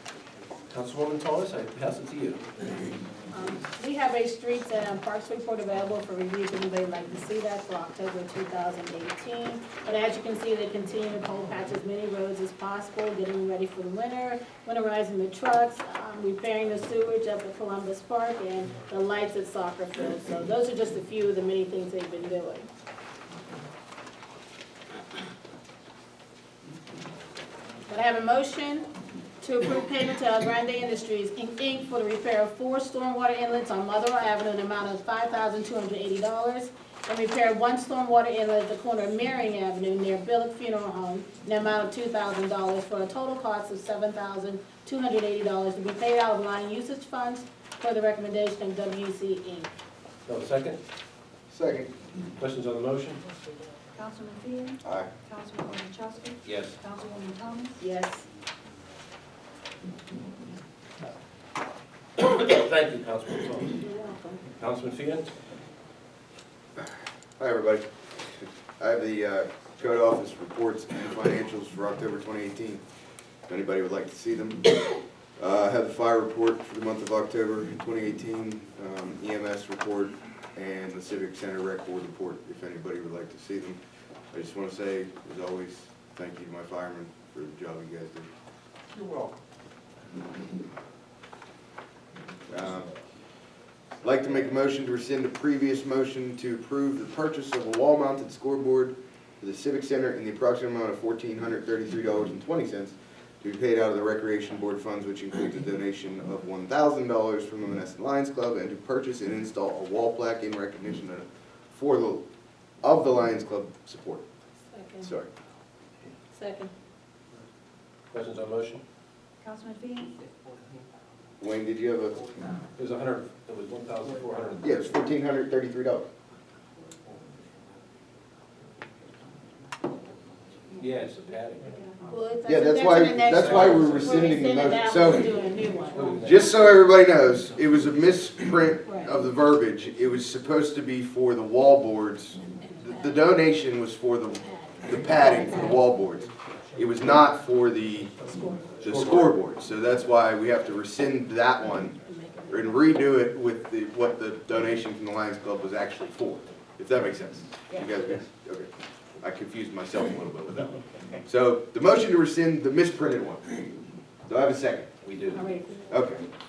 Councilwoman Thomas, I pass it to you. Um, We have a streets and parks report available for review if anybody would like to see that for October 2018. But as you can see, they continue to cold patch as many roads as possible, getting ready for the winter, winterizing the trucks, um, repairing the sewage up at Columbus Park, and the lights at soccer field. So those are just a few of the many things they've been doing. But I have a motion to approve payment to El Grande Industries, Inc. Inc. for the repair of four stormwater inlets on Motherwell Avenue in the amount of five thousand two hundred eighty dollars, and repair one stormwater inlet at the corner of Marion Avenue near Billick Funeral Home in the amount of two thousand dollars for a total cost of seven thousand two hundred eighty dollars to be paid out of line usage funds for the recommendation of WC Inc. No second? Second. Questions on the motion? Councilman Finn, Aye. Councilwoman Wozzachowski. Yes. Councilwoman Thomas. Yes. Thank you, Councilwoman Thomas. You're welcome. Councilman Fian? Hi, everybody. I have the uh, code office reports and financials for October 2018. If anybody would like to see them. Uh, I have the fire report for the month of October 2018, um, EMS report, and the Civic Center Rec Board report, if anybody would like to see them. I just want to say, as always, thank you to my firemen for the job you guys do. You're welcome. Um, I'd Like to make a motion to rescind the previous motion to approve the purchase of a wall-mounted scoreboard for the Civic Center in the approximate amount of fourteen hundred thirty-three dollars and twenty cents to be paid out of the Recreation Board funds, which includes a donation of one thousand dollars from the Menneson Lions Club, and to purchase and install a wall plaque in recognition of, for the, of the Lions Club support. Second. Sorry. Second. Questions on the motion? Councilman Finn, Wayne, did you have a, It was a hundred, it was one thousand four hundred. yeah, it's fourteen hundred thirty-three dollars. Yeah, it's a padding. Well, if Yeah, that's if why- an extra- that's why we're we're rescinding the rescinding that motion. one, So- we're doing a new one. Just so everybody knows, it was a misprint of the verbiage. It was supposed to be for the wall boards. The- The donation was for the, the padding for the wall boards. It was not for the, the scoreboard. So that's why we have to rescind that one and redo it with the, what the donation from the Lions Club was actually for, if that makes sense. You guys, okay. I confused myself a little bit with that one. So the motion to rescind the misprinted one. Do I have a second? We do. All right. Okay.